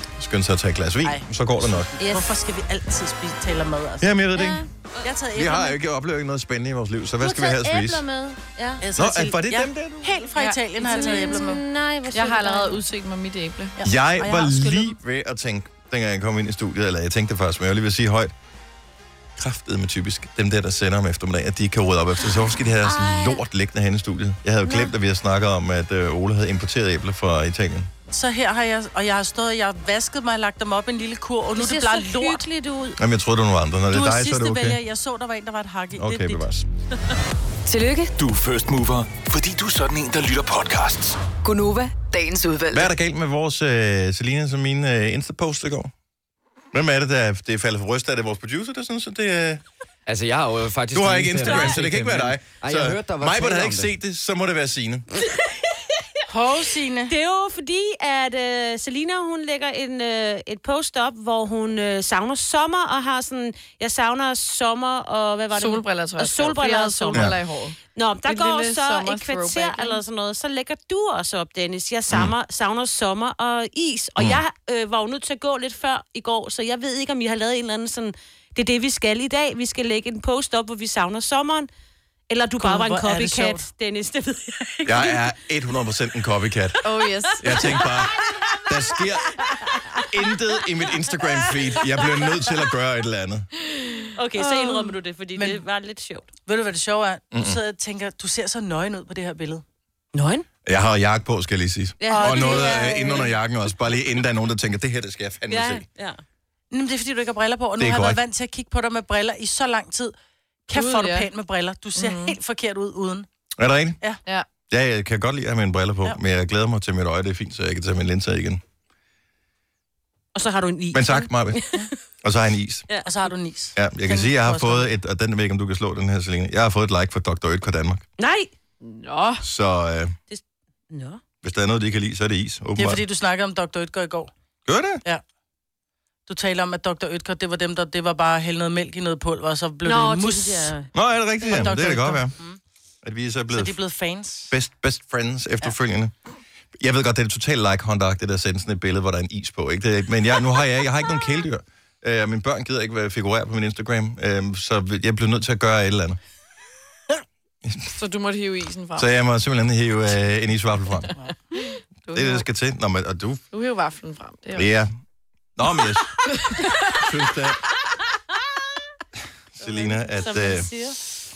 Skynd sig at tage et glas vin, Ej. så går det nok. Yes. Hvorfor skal vi altid spise taler mad? Altså? Jamen, jeg ved det Ja. ikke. Jeg har taget Vi æbler har med. jo ikke oplevet noget spændende i vores liv, så hvad Du skal vi har have at taget spise? æbler med. Ja. Jeg har Nå, taget til- er- var det ja, dem der, du? Helt fra Ja. Italien har jeg taget æbler med. Nej, hvor jeg har sødt, allerede nej. udset mig mit æble. Jeg Og jeg har var også skyllet lige ved at tænke, dengang jeg kom ind i studiet, eller jeg tænkte det først, men jeg var lige ved at sige højt, kraftede med typisk dem der, der sender om eftermiddagen, at de ikke kan rydde op efter. Så hvorfor skal de have sådan Ej. lort liggende hen i studiet? Jeg havde jo glemt, at vi havde snakket om, at øh, Ole havde importeret æbler fra Italien. Så her har jeg, og jeg har stået, jeg har vasket mig og lagt dem op i en lille kur, og nu er Det det ser bare så lort. hyggeligt ud. Jamen, jeg troede, det var nogen andre. Når Du det er er dig, så er sidste det okay. vælger. Jeg så, der var en, der var et hak i. Det Okay, er dit. bevares. Tillykke, First mover, fordi du er sådan en, der lytter podcasts. Gunova, dagens udvalgte. Hvad er der galt med vores øh, Selina som min øh, Insta-post i går? Hvem er det, der det er faldet for ryst? Er det vores producer, der synes, at det er... Altså, jeg har jo faktisk... Du har den ikke eneste, der Instagram, har så det set kan ikke dem, være dig. men- Ej, jeg hørte, der var mig, tale havde om det. ikke set det, så må det være Signe. Hov, Signe. Det er jo fordi, at øh, Selina, hun lægger en, øh, et post op, hvor hun øh, savner sommer, og har sådan, jeg savner sommer, og hvad var det? Solbriller, tror jeg. Og solbriller Jeg og havde solbriller. solbriller i håret. Nå, der Et går lille så sommer et kvarter throwback, ikke? eller sådan noget, så lægger du også op, Dennis. Jeg savner, mm. savner sommer og is, og mm. jeg øh, var jo nødt til at gå lidt før i går, så jeg ved ikke, om I har lavet en eller anden sådan, det er det, vi skal i dag. Vi skal lægge en post op, hvor vi savner sommeren. Eller du bare Gud, var en hvor er det copycat, sjovt. Dennis, det ved jeg ikke. Jeg er 100% en copycat. Oh yes. Jeg tænkte bare, der sker intet i mit Instagram-feed. Jeg bliver nødt til at gøre et eller andet. Okay, så indrømmer du det, fordi Men- Men... det var lidt sjovt. Ved du, hvad det sjove er? Du sidder og tænker, du ser så nøgen ud på det her billede. Nøgen? Jeg har jakke på, skal jeg lige sige. Ja. Og noget øh, inde under jakken også. Bare lige inden der er nogen, der tænker, det her, det skal jeg fandme Ja, se. ja. Jamen, det er fordi, du ikke har briller på, og nu Det er har jeg været korrekt. vant til at kigge på dig med briller i så lang tid. Kæft, Gud, får du ja. pænt med briller. Du ser Mhm. mm. helt forkert ud uden. Er det rigtigt? Ja. Ja, jeg kan godt lide at have mine briller på, Ja. men jeg glæder mig til mit øje. Det er fint, så jeg kan tage min linser af igen. Og så har du en i. Men tak, Marve. Og så har jeg en is. Og så har du nis. Ja, jeg kan Den sige, at jeg har koster- fået et, og den ved jeg ikke, om du kan slå den her, Selina. Jeg har fået et like fra Dr. Øtker Danmark. Nej! Nå, Så øh, Nå. hvis der er noget, de ikke kan lide, så er det is, åbenbart. Det er fordi, du snakkede om Dr. Ytger i går. Gør det? Du taler om, at Dr. Ytger, det var dem, der det var bare at hælde noget mælk i noget pulver, og så blev Nå, det mus. mus. Ja. Nå, er det rigtigt? Og Ja, det Dr. kan det godt Øtker. være. At vi Mm. så er Så blevet de er blevet fans. best, best friends efterfølgende. Ja. Jeg ved godt, det er totalt like håndagt, det der at sende sådan et billede, hvor der er en is på. Ikke? Det, er- men jeg, nu har jeg, jeg har ikke nogen kæledyr. Øh, og mine børn gider ikke være figurere på min Instagram, øh, så jeg blev nødt til at gøre et eller andet. så du måtte hive isen frem. Så jeg må simpelthen hive øh, en isvaffel frem. Det Du, er det, der hiver, skal til. Nå, men, og du, du hiver vaflen frem. Det er ja. Nå, men jeg synes da... Selina, at... Som Øh, man siger.